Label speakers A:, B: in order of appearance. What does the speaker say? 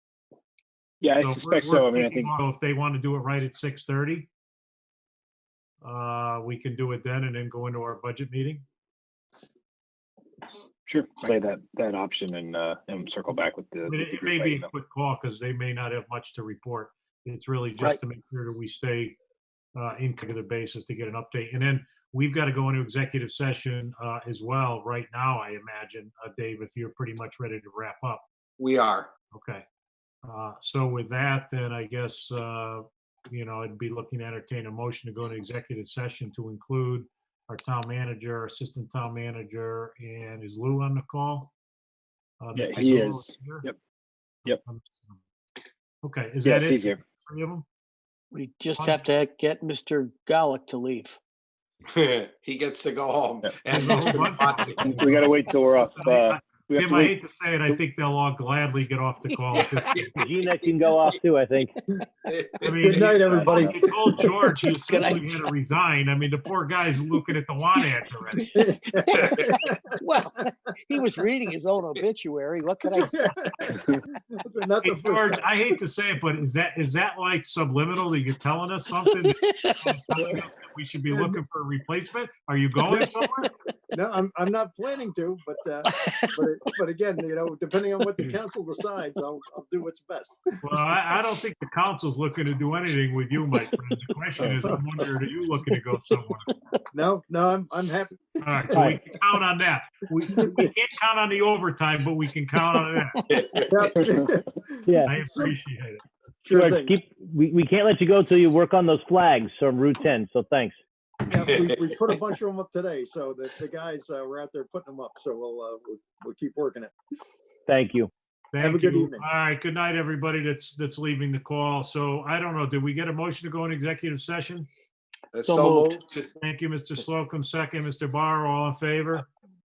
A: Yeah,
B: So
A: I
B: we're-
A: suspect
B: we're
A: so. I mean, I
B: thinking, oh,
A: think,
B: If they want to do it right at six thirty, uh, we can do it then and then go into our budget meeting.
A: sure, play that, that option and, uh, and circle back with the.
B: I
A: with
B: mean,
A: the
B: it it
A: group
B: may
A: by
B: be a
A: email.
B: quick call because they may not have much to report. It's really just
C: Right.
B: to make sure that we stay uh, in regular basis to get an update. And then we've got to go into executive session uh, as well right now, I imagine, uh, Dave, if you're pretty much ready to wrap up.
C: We are.
B: Okay. Uh, So with that, then I guess, uh, you know, I'd be looking to entertain a motion to go into executive session to include our town manager, assistant town manager, and is Lou on the call? Uh,
A: Yeah,
B: Mr.
A: he
B: Lou
A: is.
B: here?
A: Yep. Yep.
B: Okay, is
A: Yeah,
B: that
A: he's
B: it?
A: here.
B: Three of them?
D: We just
B: Fine.
D: have to get Mr. Gallick to leave.
C: he gets to go home.
A: Yeah.
C: And Mr. Bonte.
A: We gotta wait till we're off, uh, we have
B: Tim,
A: to
B: I
A: wait
B: hate to say it, I think they'll all gladly get off the call.
E: Gina can go off too, I think.
B: I mean,
F: Good night, everybody.
B: I told George he
D: Good
B: essentially had to resign. I mean, the poor guy's looking at the want ad already.
D: Well, he was reading his own obituary. What could I say?
F: Not
B: Hey,
F: the
B: George,
F: first time.
B: I hate to say it, but is that, is that like subliminal that you're telling us something? that- telling us that We should be looking for a replacement? Are you going somewhere?
F: No, I'm, I'm not planning to, but, uh, but, it- but again, you know, depending on what the council decides, I'll, I'll do what's best.
B: Well, I, I don't think the council's looking to do anything with you, my friend. The question is, I'm wondering, are you looking to go somewhere?
F: No, no, I'm, I'm happy.
B: All right, so we can count on that. We, we can't count on the overtime, but we can count on that.
F: Yeah.
B: I
E: Yeah.
B: appreciate it.
F: Sure
E: George,
F: thing.
E: keep, we, we can't let you go till you work on those flags from Route 10, so thanks.
F: Yeah, We we put a bunch of them up today, so the, the guys, uh, were out there putting them up, so we'll, uh, we'll, we'll keep working it.
E: Thank you.
F: Have a
B: Thank
F: good
B: you.
F: evening.
B: All right, good night, everybody that's, that's leaving the call. So I don't know, did we get a motion to go into executive session?
C: So moved.
B: Thank you, Mr. Slocum. Second, Mr. Barr, all in favor?